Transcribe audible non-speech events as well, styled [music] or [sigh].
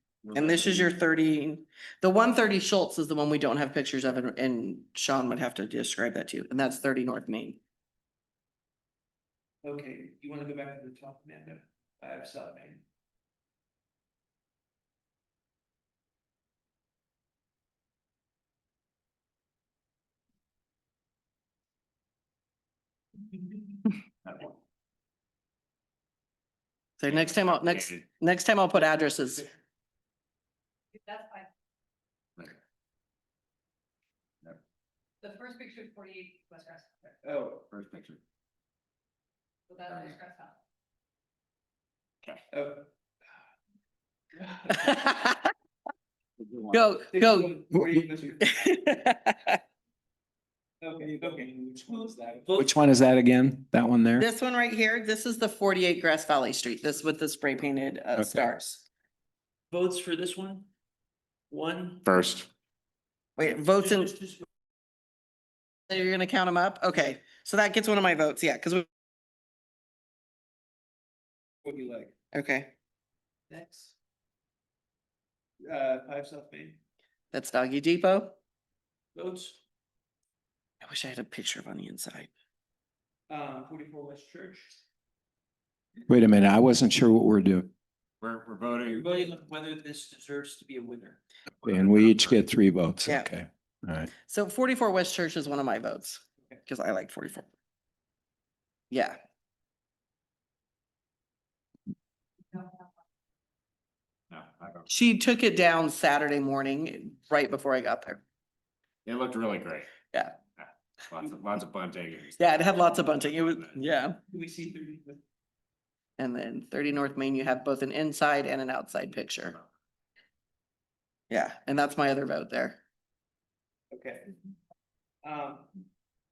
we're and this is your missing- thirty, the one thirty Schultz is the one we don't have pictures of, and- and Sean would have to describe that to you, and that's thirty North Main. okay, you wanna go back to the top, Amanda? Five South Main. that one. So next time, I'll, next, Updated. next time I'll put addresses. [laughs] [laughs] That's five. Right. Yep. The first picture is forty-eight West Grass. Oh, First picture. So that's West Grass Valley. [laughs] oh. Go, go. [laughs] Okay, okay, which one was that? Which one is that again? That one there? This one right here, this is the forty-eight Grass Valley Street, this with the spray painted uh Okay. stars. Votes for this one? One? First, Wait, votes in, Just- just- you're gonna count them up? Okay, so that gets one of my votes, yeah, because we, What you like. okay, Next. Uh, five South Main, that's Doggy Depot. votes, I wish I had a picture of on the inside. uh, forty-four West Church. Wait a minute, I wasn't sure what we're doing. We're, we're We're voting. voting on whether this deserves to be a winner. And we each get three votes. Yeah. Okay, all right. So forty-four West Church is one of my votes, Okay. because I like forty-four. Yeah, No, I don't- she took it down Saturday morning, right before I got there. It looked really great. Yeah. Lots of, lots of bunting. Yeah, it had lots of bunting, it was, yeah. Do we see thirty? And then thirty North Main, you have both an inside and an outside picture. Yeah, and that's my other vote there. Okay. Um.